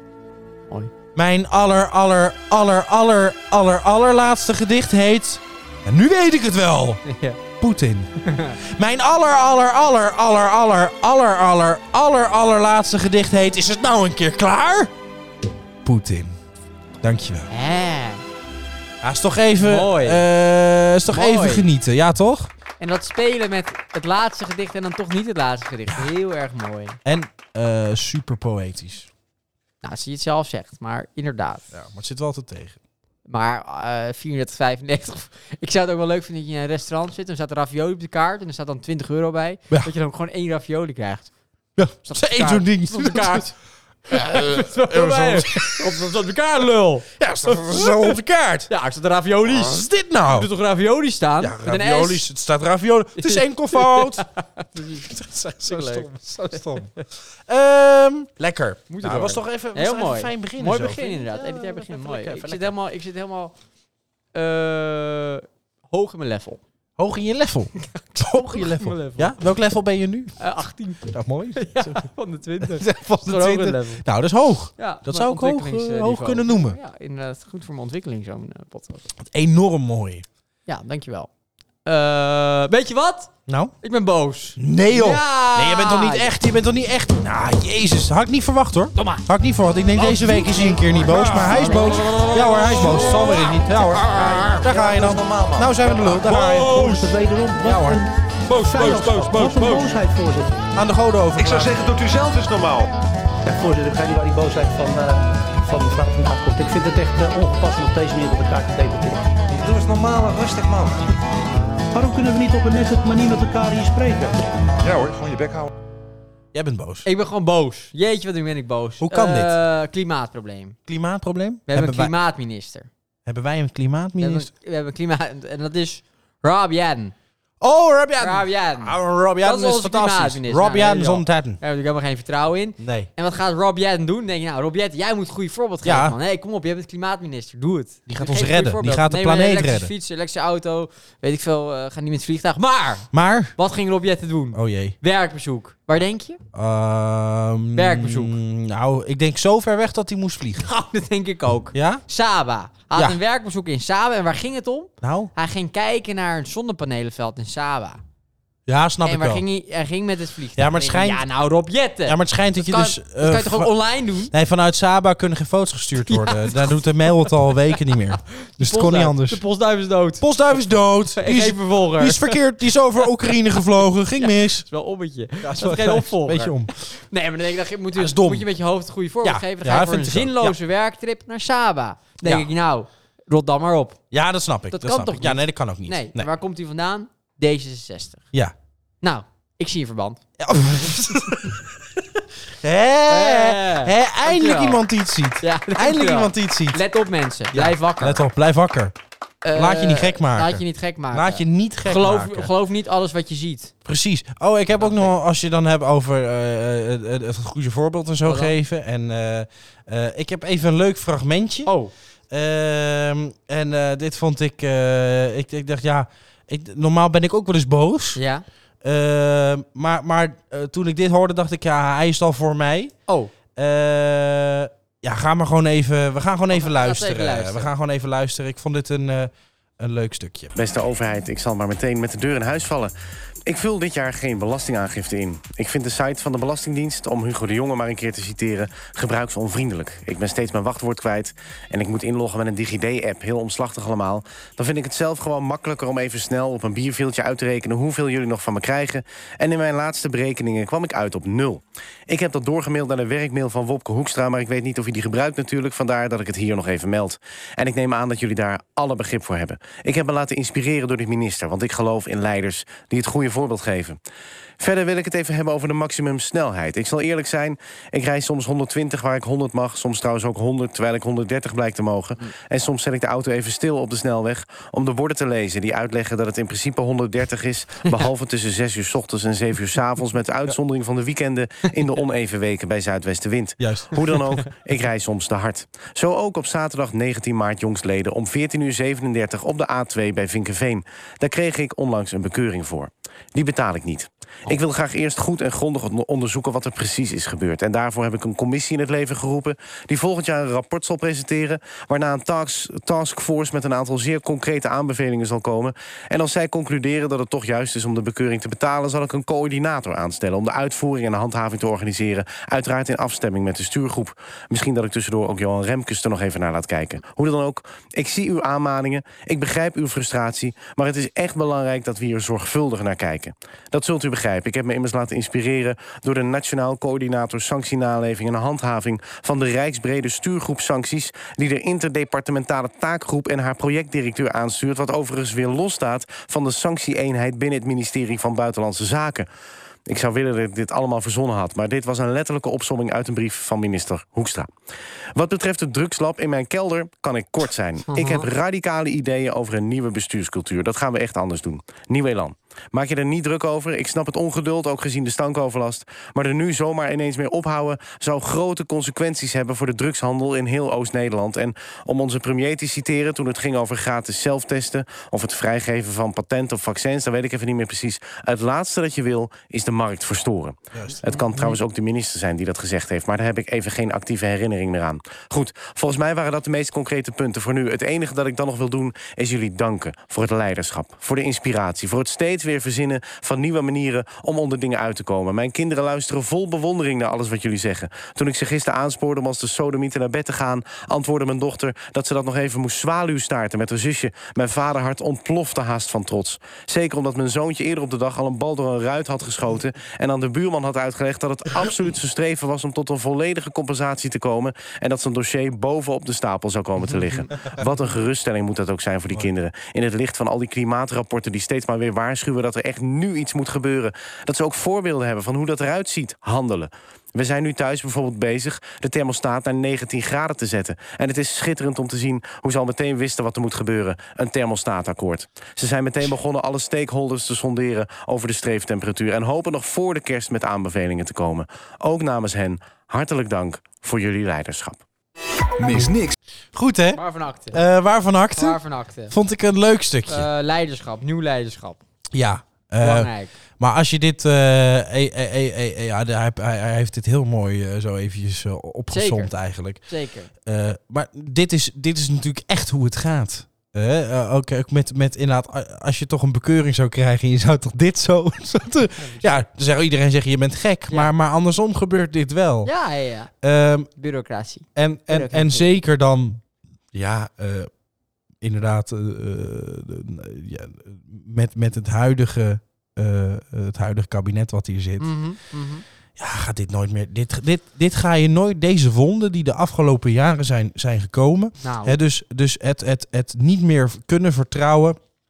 Mooi. Mijn aller, aller, aller, aller, aller, allerlaatste gedicht heet En nu weet ik het wel. ja. Poetin. Mijn aller, aller, aller, aller, aller, aller, aller, aller, allerlaatste gedicht heet Is het nou een keer klaar? Poetin. Dankjewel. Ja. Ja, is toch even, Mooi. eh, is toch Mooi. even genieten, ja toch? En dat spelen met het laatste gedicht en dan toch niet het laatste gedicht. Heel erg mooi. En eh, super poëtisch. Nou, als je het zelf zegt, maar inderdaad. Ja, maar het zit wel altijd tegen. Maar eh 34,95. Ik zou het ook wel leuk vinden dat je in een restaurant zit. En er staat een ravioli op de kaart. En er staat dan 20 euro bij. Ja. Dat je dan gewoon één ravioli krijgt. Ja, Staat op de ze eet kaart. zo'n ding. Staat op de kaart. Staat eh, erbij. Op staat op de kaart, lul. Ja, staat zo op de kaart. Ja, er staat Wat raviolis. is dit Er nou? doet toch ravioli staan? Ja, Met een S. raviolis. Het staat ravioli. Het is enkel fout. Dat is echt Zo leuk. Zo stom. Ehm, lekker. Moet nou, erdoor. was toch even, was Heel even mooi. een fijn begin. Mooi zo. begin inderdaad. Ja, Elitair even begin. Mooi. lekker, even Ik zit lekker. helemaal, ik zit helemaal eh, hoog in mijn level. Hoog in je level. Hoog in je in mijn level. level. Ja? Welk level ben je nu? Eh, 18 Dat mooi. van de 20. Dat is Van de wel hoog in het 20. level. Nou, dat is hoog. Ja, Dat mijn zou ik hoog, eh, ontwikkelingsniveau. hoog kunnen noemen. Ja, inderdaad. Goed voor mijn ontwikkeling zo'n eh, podcast. Enorm mooi. Ja, dankjewel. Eh weet je wat? Nou? Ik ben boos. Nee joh. Ja! Nee, je bent toch niet echt, je bent toch niet echt... Nou, jezus, had ik niet verwacht hoor. Domme. Had ik niet verwacht. Ik denk deze week is hij een keer niet boos, maar hij is boos. Ja hoor, hij is boos. Zal weer niet. Ja hoor. Daar ga je dan. Nou zijn we de lul, daar ga je. Boos, wederom. Ja hoor. Boos, boos, boos, boos, boos. boosheid, voorzitter. Aan de goden over. Ik zou zeggen, doet u zelf eens normaal. Ja, voorzitter, ik weet niet waar die boosheid van, eh, van mevrouw vandaan komt. Ik vind het echt eh, ongepast om op deze manier met elkaar te debatteren. Doe eens normaal en rustig, man. Waarom kunnen we niet op een nette manier met elkaar hier spreken? Ja hoor, gewoon je bek houden. Jij bent boos. Ik ben gewoon boos. Jeetje, wat ben ik boos. Hoe kan Eh, Klimaatprobleem. Klimaatprobleem? We hebben hebben, een wij, klimaatminister. hebben wij een We hebben, klimaatminister? we hebben een klimaat... En dat is Rob Jan. Oh, Rob Jan. Rob Jan. Ah, Rob Jan Dat is is onze fantastisch. klimaatminister. Rob Ja, Jan nee, is joh. ontzettend. Daar heb ik helemaal geen vertrouwen in. Nee, En wat gaat Rob Jetten doen? Dan denk je, nou, Rob Jetten, jij moet een goede voorbeeld Ja. geven, man. Hé, kom op, jij bent klimaatminister. Doe het. die gaat ons Geef een goed redden. Die voorbeeld. gaat de Neem een planeet elektrische redden. fiets, elektrische auto, weet ik veel, eh, ga niet met het vliegtuig. Maar, Maar, wat ging Rob Jetten doen? oh jee. Werkbezoek. Waar denk je? Ehm, Werkbezoek. Nou, ik denk zo ver weg dat hij moest vliegen. Nou, dat denk ik ook. Ja? Saba. Hij had Ja. een werkbezoek in Saba. En waar ging het om? Nou? Hij ging kijken naar een zonnepanelenveld in Saba. Ja, snap en ik waar wel. ging hij, hij ging met het vliegtuig. Ja, maar het En ik denk, schijnt- Ja, nou, Rob Jetten. Ja, maar het schijnt dat, dat, je kan, dus... dat eh, kan je toch ook va- online doen? Nee, vanuit Saba kunnen geen foto's gestuurd worden. Daar doet de mail het al weken niet meer. Dus het kon niet Postduif. anders. De postduif is dood. Postduif is dood. Die Ik is, geef vervolger. die is verkeerd. Die is over Oekraïne gevlogen. Ging mis. is wel ommetje. Dat is wel geen opvolger. Beetje om. Nee, maar dan denk ik, dan moet, u, Dat is dom. moet je met je hoofd het goede voorbeeld Ja, geven. Dan ja, ga je dat voor een vind ik ook. zinloze werktrip naar Saba. Dan denk Ja. ik, nou, rot dan maar op. Ja, dat snap ik. Dat, Dat kan snap toch ik. Ja, niet? nee, dat kan ook niet. Nee, waar komt hij vandaan? D66. Ja. Nou, ik zie een verband. Hé, Eh, hé, eindelijk dankjewel. iemand die iets ziet. Ja, dat komt Eindelijk wel. iemand die iets ziet. Let op mensen, blijf wakker. Let op, blijf wakker. Eh, laat je niet gek maken. Laat je niet gek maken. Laat je niet gek geloof, maken. geloof niet alles wat je ziet. Precies. Oh, ik heb ook nog, wel- als je dan hebt over eh, eh, eh, het goede voorbeeld en zo Wat dan? geven. En eh, eh, ik heb even een leuk fragmentje. Oh, Ehm, en eh, dit vond ik, eh, ik, ik dacht ja, ik, normaal ben ik ook wel eens boos. ja. Ehm, maar maar eh, toen ik dit hoorde, dacht ik ja, hij is al voor mij. Oh, Eh, ja, ga maar gewoon even, we gaan gewoon even, gaan luisteren. even luisteren. We gaan gewoon even luisteren. Ik vond dit een, eh, een leuk stukje. Beste overheid, ik zal maar meteen met de deur in huis vallen. Ik vul dit jaar geen belastingaangifte in. Ik vind de site van de Belastingdienst, om Hugo de Jonge maar een keer te citeren, gebruiksonvriendelijk. Ik ben steeds mijn wachtwoord kwijt en ik moet inloggen met een DigiD-app. Heel omslachtig allemaal. Dan vind ik het zelf gewoon makkelijker om even snel op een bierveeltje uit te rekenen hoeveel jullie nog van me krijgen. En in mijn laatste berekeningen kwam ik uit op nul. Ik heb dat doorgemaild naar de werkmail van Wopke Hoekstra, maar ik weet niet of je die gebruikt natuurlijk. Vandaar dat ik het hier nog even meld. En ik neem aan dat jullie daar alle begrip voor hebben. Ik heb me laten inspireren door de minister, want ik geloof in leiders die het goede voorbeeld geven. Verder wil ik het even hebben over de maximumsnelheid. Ik zal eerlijk zijn, ik rijd soms 120 waar ik 100 mag. Soms trouwens ook 100, terwijl ik 130 blijkt te mogen. En soms zet ik de auto even stil op de snelweg om de borden te lezen. Die uitleggen dat het in principe 130 is. Behalve tussen 6 uur 's ochtends en 7 uur 's avonds. Met uitzondering van de weekenden in de oneven weken bij zuidwestenwind. Juist. Hoe dan ook, ik rij soms te hard. Zo ook op zaterdag 19 maart jongstleden om 14.37 uur op de A2 bij Vinkenveen. Daar kreeg ik onlangs een bekeuring voor. Die betaal ik niet. Ik wil graag eerst goed en grondig on- onderzoeken wat er precies is gebeurd. En daarvoor heb ik een commissie in het leven geroepen... die volgend jaar een rapport zal presenteren... waarna een task, taskforce met een aantal zeer concrete aanbevelingen zal komen. En als zij concluderen dat het toch juist is om de bekeuring te betalen... zal ik een coördinator aanstellen om de uitvoering en de handhaving te organiseren. Uiteraard in afstemming met de stuurgroep. Misschien dat ik tussendoor ook Johan Remkes er nog even naar laat kijken. Hoe dan ook, ik zie uw aanmaningen, ik begrijp uw frustratie... maar het is echt belangrijk dat we hier zorgvuldig naar kijken. Dat zult u begrijpen. Ik heb me immers laten inspireren... door de Nationaal Coördinator Sanctienaleving en Handhaving... van de Rijksbrede Stuurgroep Sancties... die de interdepartementale taakgroep en haar projectdirecteur aanstuurt... wat overigens weer losstaat van de sanctieeenheid... binnen het ministerie van Buitenlandse Zaken... Ik zou willen dat ik dit allemaal verzonnen had, maar dit was een letterlijke opsomming uit een brief van minister Hoekstra. Wat betreft het drugslab in mijn kelder kan ik kort zijn. Ik heb radicale ideeën over een nieuwe bestuurscultuur. Dat gaan we echt anders doen. Nieuw elan. Maak je er niet druk over. Ik snap het ongeduld, ook gezien de stankoverlast. Maar er nu zomaar ineens mee ophouden... zou grote consequenties hebben voor de drugshandel in heel Oost-Nederland. En om onze premier te citeren toen het ging over gratis zelftesten... of het vrijgeven van patent of vaccins, dat weet ik even niet meer precies. Het laatste dat je wil is de markt verstoren. Het kan trouwens ook de minister zijn die dat gezegd heeft... maar daar heb ik even geen actieve herinnering meer aan. Goed, volgens mij waren dat de meest concrete punten voor nu. Het enige dat ik dan nog wil doen is jullie danken voor het leiderschap... voor de inspiratie, voor het steeds weer verzinnen van nieuwe manieren... om onder dingen uit te komen. Mijn kinderen luisteren vol bewondering naar alles wat jullie zeggen. Toen ik ze gisteren aanspoorde om als de sodomieten naar bed te gaan... antwoordde mijn dochter dat ze dat nog even moest zwaluwstaarten met haar zusje. Mijn vaderhart ontplofte haast van trots. Zeker omdat mijn zoontje eerder op de dag al een bal door een ruit had geschoten... en aan de buurman had uitgelegd dat het absoluut zijn streven was... om tot een volledige compensatie te komen... en dat zijn dossier bovenop de stapel zou komen te liggen. Wat een geruststelling moet dat ook zijn voor die kinderen. In het licht van al die klimaatrapporten die steeds maar weer waarschuwen... dat er echt nu iets moet gebeuren. Dat ze ook voorbeelden hebben van hoe dat eruit ziet, handelen. We zijn nu thuis bijvoorbeeld bezig de thermostaat naar 19 graden te zetten. En het is schitterend om te zien hoe ze al meteen wisten wat er moet gebeuren. Een thermostaatakkoord. Ze zijn meteen begonnen alle stakeholders te sonderen over de streeftemperatuur... en hopen nog voor de kerst met aanbevelingen te komen. Ook namens hen hartelijk dank voor jullie leiderschap. Mis niks. Goed, hè? Waarvan acte? Eh, waarvan acte? Waarvan acte? Vond ik een leuk stukje. Eh, leiderschap, nieuw leiderschap. ja. eh, Belangrijk. maar als je dit... eh, eh, eh, eh, eh, eh, ja, de- hij, hij- hij heeft dit heel mooi eh, zo eventjes eh, opgezomd Zeker. eigenlijk. Zeker. Eh, maar dit is, dit is natuurlijk echt hoe het gaat. Eh, eh, ook, ook met, met inderdaad, a- als je toch een bekeuring zou krijgen... en je zou toch dit zo... zo te- ja, dan zou iedereen zeggen, je bent gek. Ja. Maar, maar andersom gebeurt dit wel. Ja, ja, ja. Ehm, Bureaucratie. En, en, dat en vind ik. zeker dan, ja, eh, inderdaad, eh, eh, de- ja, met, met het, huidige, eh, het huidige kabinet wat hier zit, Mhm, mhm. ja, gaat dit nooit meer. Dit, dit, dit ga je nooit, deze wonden die de afgelopen jaren zijn, zijn gekomen, Nou, hè, dus, dus het, het, het niet meer kunnen vertrouwen.